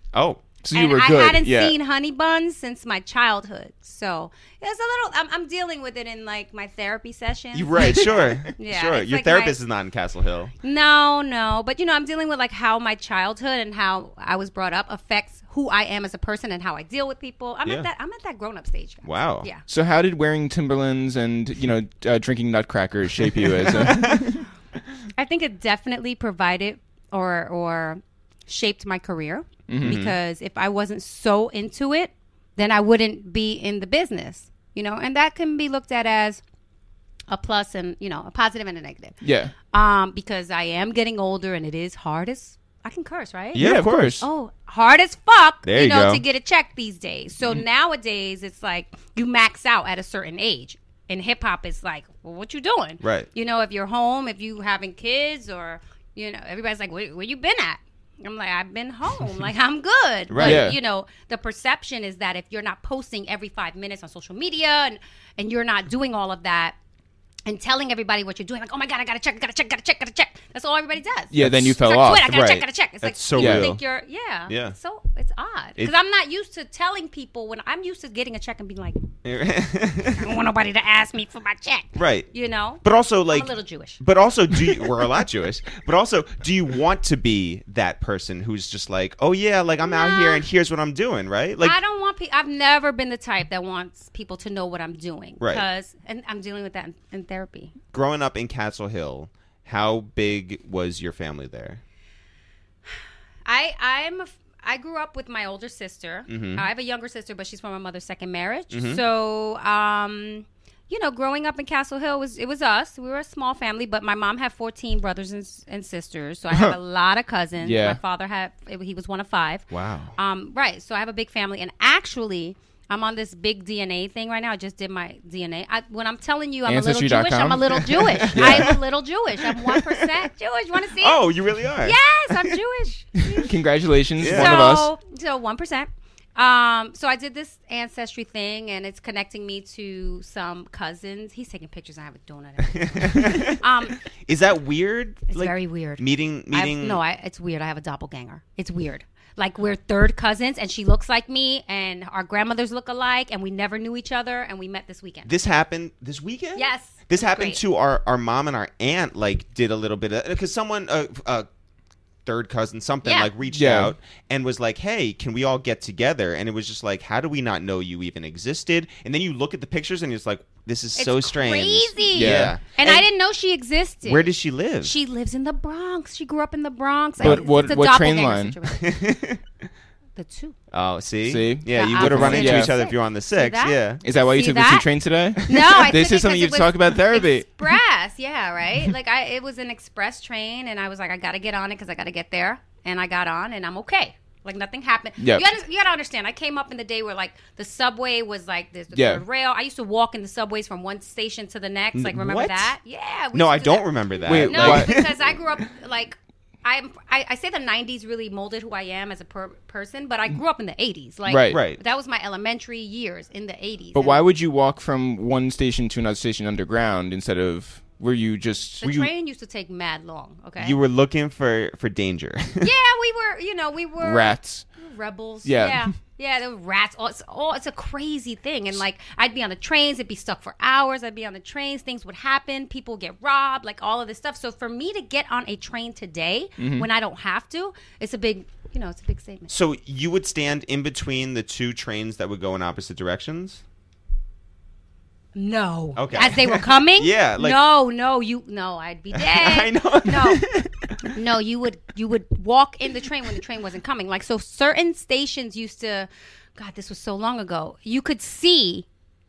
Oh. So you and were I good. hadn't yeah. seen honey buns since my childhood. So it's a little. I'm, I'm dealing with it in like my therapy sessions. You're right. Sure. Yeah, sure. it's Your like therapist my- is not in Castle Hill. No, no. But you know, I'm dealing with like how my childhood and how I was brought up affects who I am as a person and how I deal with people. I'm Yeah. at that I'm at that grown up stage. guys. Wow. Yeah. So how did wearing Timberlands and you know uh, drinking Nutcrackers shape you as a I think it definitely provided or or shaped my career Mm-hmm. because if I wasn't so into it, then I wouldn't be in the business. You know, and that can be looked at as a plus and you know a positive and a negative. Yeah. Um, because I am getting older and it is hard as I can curse, right? Yeah, of course. Oh, hard as fuck, There you, you know, go. Mm-hmm. to get a check these days. So nowadays, it's like you max out at a certain age. In hip hop, it's like, well, what you doing? Right. You know, if you're home, if you having kids, or you know, everybody's like, where, where you been at? I'm like, I've been home. like, I'm Right. good. But, Yeah. You know, the perception is that if you're not posting every five minutes on social media and and you're not doing all of that. And telling everybody what you're doing, like, oh my god, I gotta check, I gotta check, gotta check, gotta check. That's all everybody does. Yeah, then you It's fell like, off. Quit, I gotta Right. check, gotta check. It's like That's so you real. think you're, yeah, Yeah. So it's odd It- because I'm not used to telling people when I'm used to getting a check and being like, I right. don't want nobody to ask me for my check, you know. But also, I'm like, a little Jewish. But also, do you, we're a lot Jewish. But also, do you want to be that person who's just like, oh yeah, like I'm out Nah. here and here's what I'm doing, right? Like, I don't want. Pe- I've never been the type that wants people to know what I'm doing, Right. Because and I'm dealing with that in, in therapy. growing up in Castle Hill, how big was your family there? I I'm a f- I grew up with my older sister. Mm-hmm. I have a younger sister, but she's from my mother's second marriage. So, um, you know, growing up in Castle Hill was it was us. We were a small family, but my mom had 14 brothers and, s- and sisters. So I have a lot of cousins. Yeah. My father had he was one of five. Wow. Um, right. So I have a big family, and actually. I'm on this big DNA thing right now. I just did my DNA. I, when I'm telling you I'm a little Ancestry.com? Jewish, I'm a little Jewish. I'm a little Jewish. I'm 1% Jewish. Want to see it? Oh, you really are. Yes, I'm Jewish Congratulations, Yeah. one of us. so one percent. Um, so I did this ancestry thing, and it's connecting me to some cousins. He's taking pictures. And I have a donut. Yeah. Um, Is that weird? it's very weird. Meeting, I've- meeting. no, I, it's weird. I have a doppelganger. It's weird. Like we're third cousins, and she looks like me, and our grandmothers look alike, and we never knew each other, and we met this weekend. this happened this weekend. Yes, This it was happened great. to our our mom and our aunt. Like, did a little bit of because someone a uh, uh, third cousin something Yeah. like reached Yeah. out and was like, "Hey, can we all get together?" And it was just like, "How do we not know you even existed?" And then you look at the pictures and it's like, "This is It's so strange." Crazy. Yeah. And, And I didn't know she existed. Where does she live? she lives in the Bronx? She grew up in the Bronx. But I- what- it's a what train doppelganger line? situation. The two. oh, see, See? yeah, The you would have run opposite into of each other if six. you were on the See six. that? Yeah, Is that why you See took the two that? train today? No, I this took is it something 'cause you have to it was talk about therapy. Express, yeah, right. like I, it was an express train, and I was like, I gotta get on it because I gotta get there, and I got on, and I'm okay. Like nothing happened. Yep. You, gotta, you gotta understand. I came up in the day where like the subway was like this the Yeah. third rail. I used to walk in the subways from one station to the next. Like remember what? that? Yeah. we no, used I to do don't that. remember that. Wait, No, Like- because I grew up like I'm. I, I say the '90s really molded who I am as a per- person, but I grew up in the '80s. Like Right. Right. That was my elementary years in the '80s. But And why would you walk from one station to another station underground instead of were you just the were you- train used to take mad long? Okay. you were looking for for danger. yeah, we were. You know, we were rats? rebels. Yeah. yeah, yeah. There were rats. Oh, it's, oh, it's a crazy thing. And like, I'd be on the trains. It'd be stuck for hours. I'd be on the trains. Things would happen. People get robbed. Like all of this stuff. So for me to get on a train today Mm-hmm. when I don't have to, it's a big. You know, it's a big statement. So you would stand in between the two trains that would go in opposite directions? No. Okay. As they were coming. Yeah, like- no, no, you. No, I'd be dead. I know. No. no you would you would walk in the train when the train wasn't coming like so certain stations used to god this was so long ago you could see